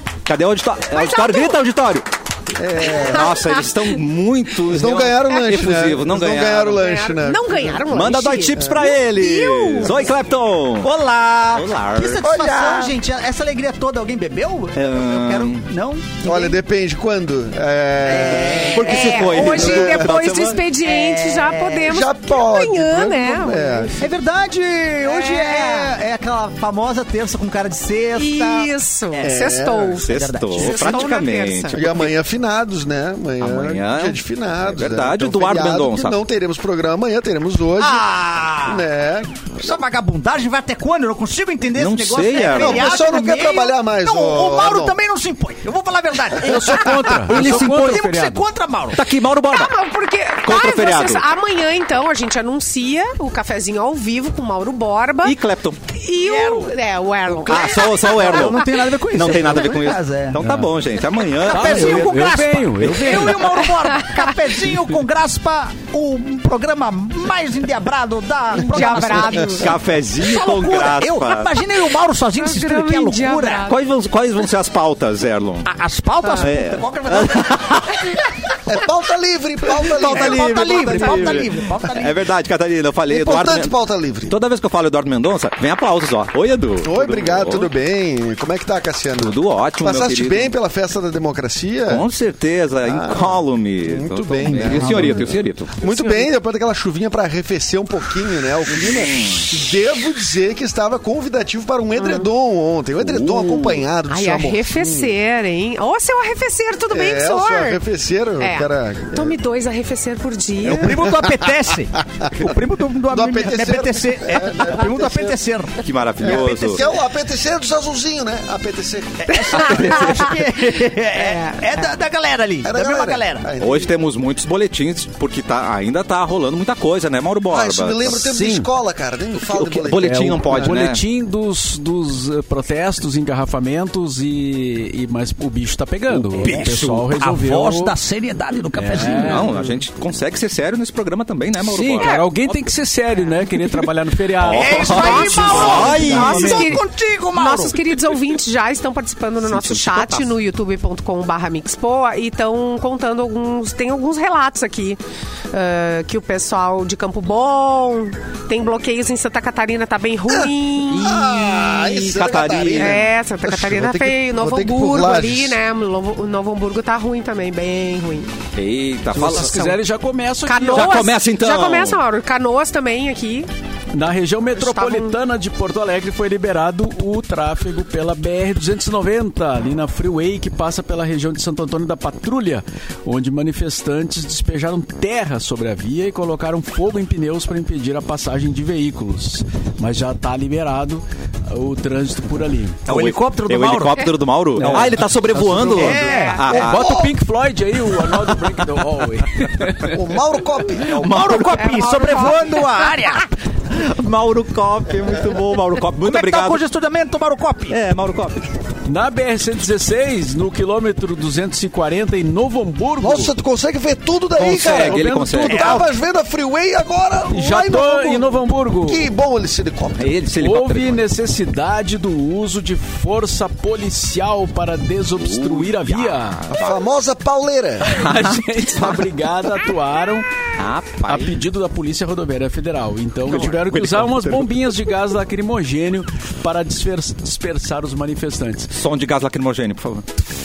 Cadê o auditório? alto! tá auditório, grita, auditório! É, Nossa, eles estão muito. Eles não ganharam o lanche, né? Efusivo, não Eles ganharam. o lanche, né? não ganharam lanche. Manda dois tips pra eles! Oi, Clapton! Olá! Olá. Que satisfação, Olá. gente. Essa alegria toda, alguém bebeu? Eu- Eu quero. Não? Ninguém? É. Olha, depende quando. É... Porque É, se foi. Hoje, né? depois Final de do semana? expediente, É. já podemos. Já Porque pode. É, Amanhã, Vamos- né? É. É verdade! Hoje é, é aquela famosa terça com cara de sexta. é. Isso, sextou. É Sextou, Sextou na praticamente. terça. E amanhã finados, né? Amanhã, Amanhã. é dia de finados. É verdade, né? Eduardo feriado que Mendonça. Não teremos programa amanhã, teremos hoje. Ah! Né? Essa vagabundagem vai até quando? Eu não consigo entender Não esse negócio. sei, é Aaron. Não, o feriado pessoal não no quer meio. trabalhar mais, Não, ô, o Mauro Arnon. também não se impõe. Eu vou falar a verdade. Eu sou contra. Ele eu sou se impõe contra Temos o que ser feriado. contra, Mauro. Tá aqui, Mauro Borba! Ah, Não, porque. Contra o Ai, feriado. vocês- amanhã, então, a gente anuncia o cafezinho ao vivo com Mauro Borba. E Clapton. E o. É, o Erlon. Ah, só, só o Erlon. Não tem nada a ver com isso. Não tem nada a ver com Em isso. casa, é. Então tá bom, gente. Amanhã. Ah, Cafezinho eu, com eu graspa. venho, eu venho. Eu e o Mauro Borba, cafezinho com graspa, o programa mais endiabrado da Endiabrado. Cafezinho Que com loucura. Eu, graspa. imaginei o Mauro sozinho nesse estúdio, que é Programa loucura. endiabrado. Quais vão, quais vão ser as pautas, Erlon? A- As pautas? é. Qual que vai dar? É pauta livre, pauta livre. É, Pauta livre, pauta livre, pauta livre, pauta livre. É verdade, Catarina. Eu falei, Eduardo. Importante Men- pauta livre. Toda vez que eu falo Eduardo Mendonça, vem aplausos, ó. Oi, Edu. Oi, obrigado, bom? tudo bem? Como é que tá, Cassiano? Tudo ótimo, meu Passaste querido. bem pela festa da democracia? Com certeza, incólume. muito Tô- tô bem, né? E o senhorito, e o senhorito? Muito bem, depois daquela chuvinha pra arrefecer um pouquinho, né? O clima. Devo dizer que estava convidativo para um edredom ontem. O edredom acompanhado do Ai, seu amor. arrefecer, hein? Ô, oh, seu arrefecer, tudo bem, é, senhor? o seu arrefeceiro, É. cara. Tome dois arrefecer por dia. É O primo do apetece. O primo do, do, apetecer. apetecer. É, o primo do apetecer. Que maravilhoso. É o apetecer dos azulzinhos, né? Apetecer. Acho que é, é da, da galera ali, é da, mesma galera. Ai, Hoje temos muitos boletins, porque tá, ainda tá rolando muita coisa, né, Mauro Borba? Ah, isso me lembra o tempo de Sim. escola, cara. Nem me fala O que- de boletim. boletim É, não o- pode, o né? boletim dos, dos eh, protestos, engarrafamentos e, e- Mas o bicho tá pegando. O, pessoal resolveu. A voz da seriedade do cafezinho. É. Não, a gente consegue ser sério nesse programa também, né, Mauro Sim, Borba? cara, alguém tem que ser sério, né? Querer trabalhar no feriado. É isso aí, Mauro! Ai, Nossos Estou queri- contigo, Mauro. Nossos queridos ouvintes já estão participando no nosso tá. chat no youtube.com.br mixpoa e estão contando alguns. Tem alguns relatos aqui ah, que o pessoal de Campo Bom tem bloqueios em Santa Catarina, tá bem ruim. Ah, isso Catarina. É, Santa Oxe, Catarina vou ter é que- feio. vou Novo ter que ir por Hamburgo ali, Lages. né? Novo, Novo Hamburgo tá ruim também, bem ruim. Eita, Se fala. vocês quiserem, já começo aqui. Canoas. ó. Já começa, então. Já começa, Mauro. Canoas também aqui. Na região metropolitana de Porto Alegre foi liberado o tráfego pela BR-290, ali na Freeway, que passa pela região de Santo Antônio da Patrulha, onde manifestantes despejaram terra sobre a via e colocaram fogo em pneus para impedir a passagem de veículos. Mas já está liberado o trânsito por ali. É o helicóptero do É o Mauro. helicóptero do Mauro? Não. Ah, ele tá sobrevoando. É. Ah, ah, Bota o Pink Floyd aí, o Another Break the Hallway. O Mauro Cop. Mauro Coppi, Mauro sobrevoando a área. Muito Mauro Cop, é muito bom, Mauro Cop. Muito Como é que tá o obrigado. congestionamento, Mauro Coppi? É, Mauro Cop. Na BR-116, no quilômetro 240, em Novo Hamburgo. Nossa, tu consegue ver tudo daí, Consegue, cara? ele vendo consegue. Tu tava vendo a freeway agora. Já lá tô em Novo Hamburgo. Que bom esse helicóptero. É Ele, se Houve necessidade do uso de força policial para desobstruir a A via. tá famosa pauleira. Agentes da brigada atuaram um a Rapaz. pedido da Polícia Rodoviária Federal. Então tiveram que usar umas bombinhas de gás lacrimogênio para disfer- dispersar os manifestantes. Som de gás lacrimogênio, por favor.